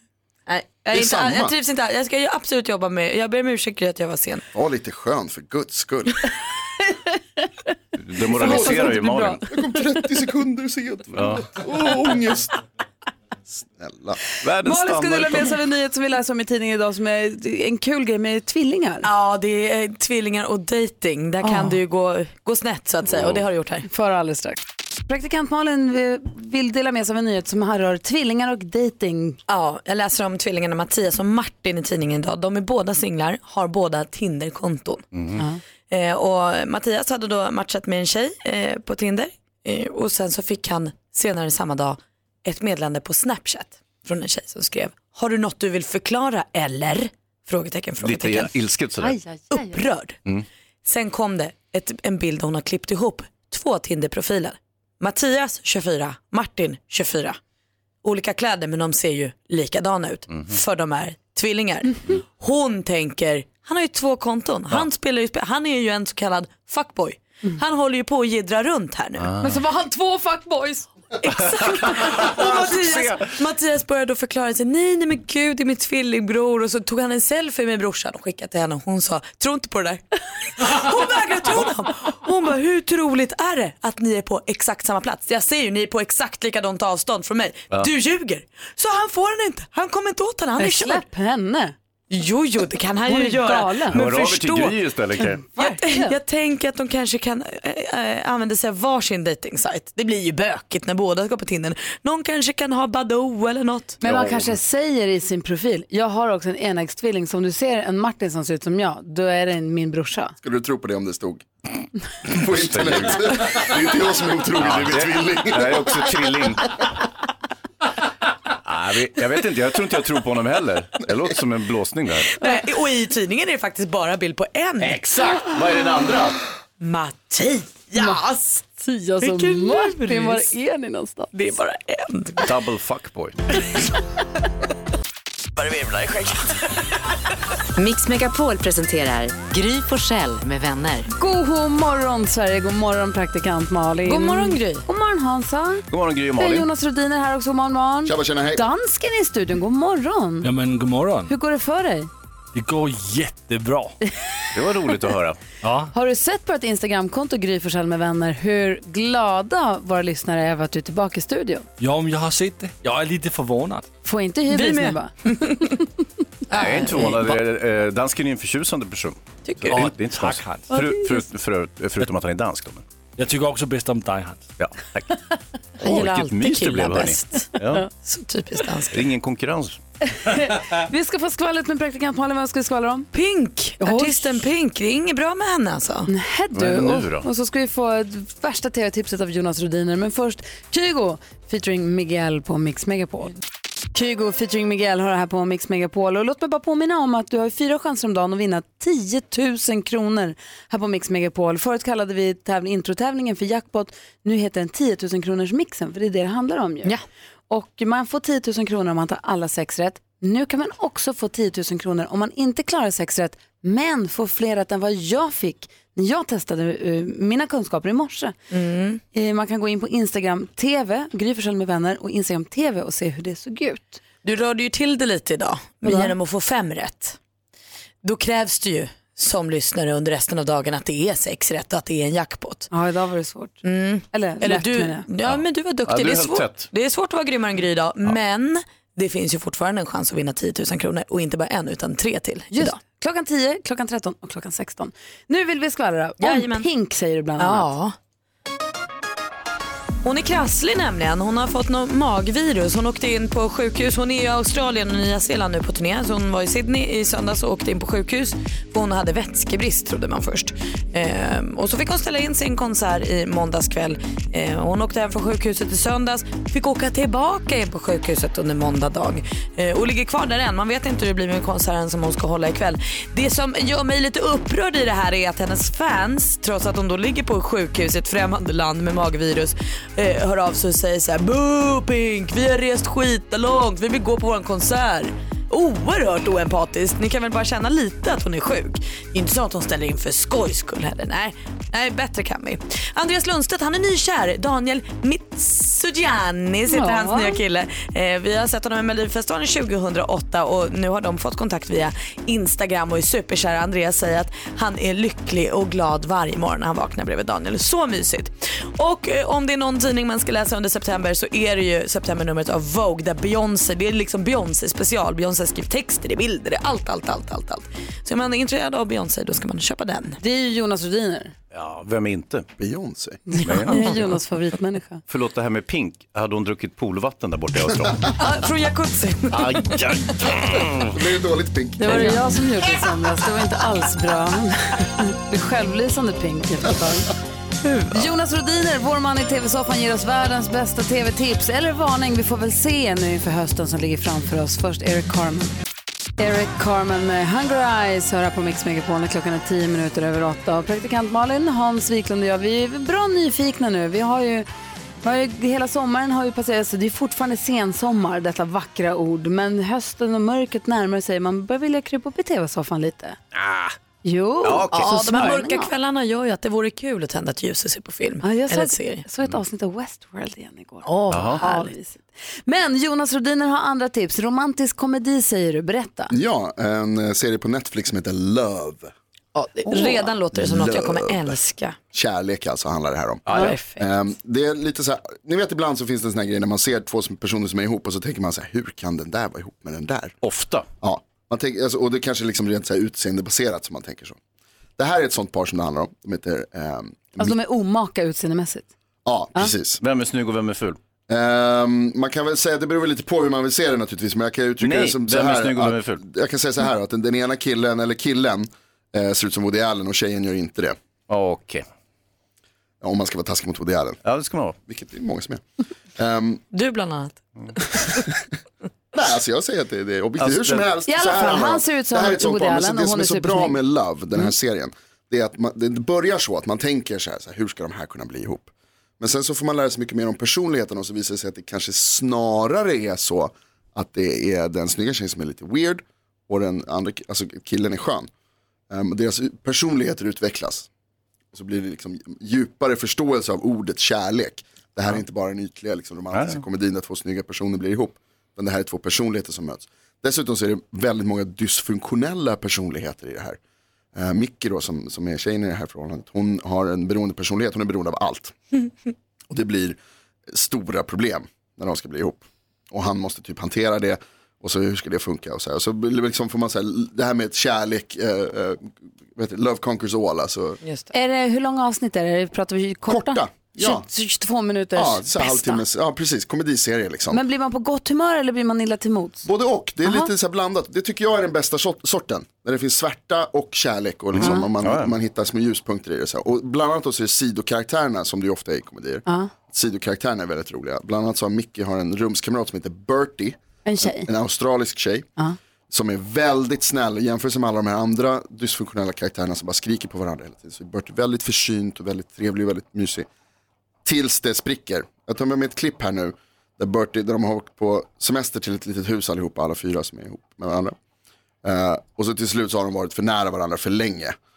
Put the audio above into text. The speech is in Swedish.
Nej, Det är jag, är inte, samma. jag trivs inte alls. Jag ska ju absolut jobba med, jag ber om ursäkt för att jag var sen. Var lite skön för guds skull. Det moraliserar ju Malin. Jag kom 30 sekunder sent. Ja. Åh, ångest. Snälla. Malin ska dela med sig av en nyhet som vi läser om i tidningen idag som är eh, en kul grej med tvillingar. Ja, det är tvillingar och dating. Där kan det ju gå, gå snett så att säga och det har det gjort här. För alldeles strax. Praktikant Malin eh, vill dela med sig av en nyhet som här rör tvillingar och dating. Ja, jag läser om tvillingarna Mattias och Martin i tidningen idag. De är båda singlar, har båda Tinder-konton. Eh, och Mattias hade då matchat med en tjej eh, på Tinder eh, och sen så fick han senare samma dag ett meddelande på Snapchat från en tjej som skrev Har du något du vill förklara eller? Frågetecken, frågetecken. Lite ilsket sådär. Upprörd. Sen kom det ett, en bild där hon har klippt ihop två Tinder-profiler. Mattias 24, Martin 24. Olika kläder men de ser ju likadana ut för de är tvillingar. Hon tänker, han har ju två konton. Han, spelar ju, spe- han är ju en så kallad fuckboy. Han håller ju på att jiddra runt här nu. Men så var han två fuckboys. Och Mattias, Mattias började då förklara sig, nej nej men gud det är min tvillingbror och så tog han en selfie med brorsan och skickade till henne och hon sa, tror inte på det där. Hon vägrade tro honom. Hon bara, hur troligt är det att ni är på exakt samma plats? Jag ser ju, ni är på exakt likadant avstånd från mig. Ja. Du ljuger. Så han får henne inte, han kommer inte åt henne, han är Nej, körd. släpp henne. Jo, jo, det kan han Hon ju är göra. galen. Men Hör av er förstå- till Gry istället, Kaj. jag, jag tänker att de kanske kan äh, äh, använda sig av varsin dejtingsajt. Det blir ju bökigt när båda ska på Tinder. Någon kanske kan ha Badoo eller något. Men man kanske säger i sin profil, jag har också en enäggstvilling, som du ser en Martin som ser ut som jag, då är det en- min brorsa. Skulle du tro på det om det stod på internet? Det är inte jag som är otrolig, Ja, det är min tvilling. Jag är också trilling. Nej, vi- jag vet inte, jag tror inte jag tror på honom heller. Det låter som en blåsning där. Nej, Eh, och i tidningen är det faktiskt bara bild på en. Exakt. Vad är den andra? Mattias! Mattias och Vilken Martin, luris. var är ni någonstans? Det är bara en. Double fuckboy. Bara virvlar i skägget. Mix Megapol presenterar Gry Forssell med vänner. God morgon Sverige, god morgon praktikant Malin. God morgon, Gry. God morgon Hansa. God morgon Gry och Hej Malin. Jonas Rhodiner här också, god morgon. morgon. Tjabba, tjena, hej. Dansken i studion, god morgon. Ja men god morgon. Hur går det för dig? Det går jättebra. Det var roligt att höra. Ja. Har du sett på ett Instagramkonto, Gry Forssell med vänner, hur glada våra lyssnare är över att du är tillbaka i studion? ja, men jag har sett det. Jag är lite förvånad. Får inte Vi hybris med. nu bara. Nej, jag är inte förvånad. Eh, eh, Dansken är en förtjusande person. Tycker du? Det, det är inte så Tack, konstigt. Förut- förut- förut- Förutom att han är dansk. Då. men- Jag tycker också bäst om dig Hans. Ja, tack. Han Åh, gillar vilket alltid mys det killar blev, hörni. bäst. Ja. Så typiskt dansk. Det är ingen konkurrens. Vi ska få skvallret med praktikant Malin. Vad ska vi skvallra om? Pink! Artisten Pink. Det är inget bra med henne alltså. Nej Vad du. är det nu Och, då? och så ska vi få ett värsta tv-tipset av Jonas Rhodiner. Men först Kygo featuring Miguel på Mix Megapol. Kygo featuring Miguel har det här på Mix Megapol. Och låt mig bara påminna om att du har fyra chanser om dagen att vinna 10 000 kronor här på Mix Megapol. Förut kallade vi tävling, introtävlingen för jackpot. Nu heter den 10 000 kronors mixen för det är det det handlar om ju. Och man får 10 000 kronor om man tar alla sex rätt. Nu kan man också få 10 000 kronor om man inte klarar sex rätt men får fler rätt än vad jag fick när jag testade eh, mina kunskaper i morse. Eh, man kan gå in på Instagram TV, Gry Forssell med vänner och Instagram TV och se hur det såg ut. Du rörde ju till det lite idag Vadå? genom att få fem rätt. Då krävs det ju som lyssnare under resten av dagen att det är sex rätt och att det är en jackpot. Ja, idag var det svårt. Mm. Eller, Eller lätt, menar du, jag. ja, men du var duktig. Ja, du det, är höll svårt, tätt. det är svårt att vara grymmare än Gry idag, men det finns ju fortfarande en chans att vinna 10 000 kronor och inte bara en utan tre till Just. idag. Klockan 10, klockan 13 och klockan 16. Nu vill vi skvallra om Jajamän. Pink säger du bland Ja. annat. Hon är krasslig nämligen. Hon har fått något magvirus. Hon åkte in på sjukhus. Hon är i Australien och Nya Zeeland nu på turné. Så hon var i Sydney i söndags och åkte in på sjukhus. För hon hade vätskebrist trodde man först. Ehm, och så fick hon ställa in sin konsert i måndags kväll. Ehm, hon åkte hem från sjukhuset i söndags. Fick åka tillbaka in på sjukhuset under måndag dag. Ehm, och ligger kvar där än. Man vet inte hur det blir med konserten som hon ska hålla ikväll. Det som gör mig lite upprörd i det här är att hennes fans, trots att hon då ligger på sjukhus i ett främmande land med magvirus, eh, hör av sig och säger så här: Boo Pink, vi har rest skitlångt, vi vill gå på vår konsert. Oerhört oempatiskt. Ni kan väl bara känna lite att hon är sjuk. Inte så att hon ställer in för skojs skull heller. Nej, nej bättre kan vi. Andreas Lundstedt han är nykär. Daniel Mitsugiani heter Ja. hans nya kille. Eh, vi har sett honom i Melodifestivalen 2008 och nu har de fått kontakt via Instagram och är superkära. Andreas säger att han är lycklig och glad varje morgon när han vaknar bredvid Daniel. Så mysigt. Och eh, om det är någon tidning man ska läsa under september så är det ju septembernumret av Vogue där Beyoncé, det är liksom Beyoncé special. Beyoncé har skrivit texter, det är bilder, det är allt, allt, allt, allt, allt. Så är man intresserad av Beyoncé då ska man köpa den. Det är ju Jonas Rhodiner. Ja, vem är inte? Beyoncé. Det är Jonas favoritmänniska. Förlåt, det här med Pink. Hade hon druckit poolvatten där borta i Australien? Ah, från jacuzzi. aj, aj, aj. Det är dåligt Pink. Det var det jag som gjorde i somras. Det var inte alls bra. Det är självlysande pink efter ett tag. Jonas Rodiner, vår man i tv-soffan, ger oss världens bästa tv-tips. Eller varning, vi får väl se nu inför hösten som ligger framför oss. Först Eric Carmen. Eric Carmen med Hunger Eyes hör här på Mix Megapol när klockan är 10 minuter över 8. Och praktikant Malin, Hans Wiklund och jag, vi är bra nyfikna nu. Vi har ju, vi har ju hela sommaren har ju passerat, så det är fortfarande sensommar, detta vackra ord. Men hösten och mörkret närmar sig, man börjar vilja krypa upp i tv-soffan lite. Ah. Jo, Ja, så de här småningom. mörka kvällarna gör ju att det vore kul att tända ett ljus och se på film. Ja, jag eller såg, en serie. såg ett avsnitt av Westworld igen igår. Åh, vad Ja, härligt. mysigt. Men Jonas Rodiner har andra tips. Romantisk komedi säger du, berätta. Ja, en eh, serie på Netflix som heter Love. Redan låter det som något jag kommer Love. älska. Kärlek alltså handlar det här om. Ja, perfekt. Ehm, det är lite så här, ni vet ibland så finns det en sån här grej när man ser två som- personer som är ihop och så tänker man så här, hur kan den där vara ihop med den där? Ofta. Ja, man tänker, alltså, och det kanske liksom rent så här utseendebaserat som man tänker så. Det här är ett sånt par som det handlar om, de heter, ehm, Alltså de är omaka utseendemässigt. ja precis. Vem är snygg och vem är ful? Ehm, man kan väl säga, det beror väl lite på hur man vill se det naturligtvis, men jag kan uttrycka Nej, det som så vem är här. snygg och vem att- är ful? Jag kan säga så här att den, den ena killen eller killen eh, ser ut som Woody Allen och tjejen gör inte det. Okej. Om man ska vara taskig mot Woody Allen. Ja det ska man vara. Vilket det är många som är. Ehm, Du bland annat. Nej, alltså jag säger att det, det är objektivt. Alltså, Hur som det- helst. I alla så här fall, handlar det han om. ser ut som det här är ett sånt Woody par, men Allen så Det och som hon är är så bra supersnygg. med Love, den här Mm. serien, det är att man, det börjar så att man tänker så här, så här, hur ska de här kunna bli ihop? Men sen så får man lära sig mycket mer om personligheten och så visar det sig att det kanske snarare är så att det är den snygga tjejen som är lite weird och den andra ki- alltså killen är skön. Ehm, och deras personligheter utvecklas. Och så blir det liksom djupare förståelse av ordet kärlek. Det här är inte bara den ytliga liksom, romantiska Nej. komedin där två snygga personer blir ihop. Men det här är två personligheter som möts. Dessutom så är det väldigt många dysfunktionella personligheter i det här. Uh, Micke då som, som är tjejen i det här förhållandet, hon har en beroende personlighet, hon är beroende av allt. Och det blir stora problem när de ska bli ihop. Och han måste typ hantera det. Och så hur ska det funka och så här. Och så blir det liksom får man säga, det här med ett kärlek, eh, eh, vet du, love conquers all alltså. Är det, hur långa avsnitt är det? Pratar vi korta? Korta, ja. 22 minuters Ja, så här bästa. halvtimmes, ja precis, komediserie liksom. Men blir man på gott humör eller blir man illa till mots? Både och, det är Aha. lite så här blandat. Det tycker jag är den bästa sort- sorten. När det finns svärta och kärlek och liksom, Mm. och man, Ja, ja. man hittar små ljuspunkter i det. Så här. Och bland annat då så är det sidokaraktärerna som det ju ofta är i komedier. Ja. Sidokaraktärerna är väldigt roliga. Bland annat så har Mickey har en rumskamrat som heter Bertie. En tjej. En australisk tjej. Som är väldigt snäll jämfört med alla de här andra dysfunktionella karaktärerna som bara skriker på varandra hela tiden. Så Bertie är väldigt försynt och väldigt trevlig och väldigt mysig. Tills det spricker. Jag tar med mig ett klipp här nu. Där Bertie, där de har åkt på semester till ett litet hus allihopa, alla fyra som är ihop med varandra. Eh, och så till slut så har de varit för nära varandra för länge.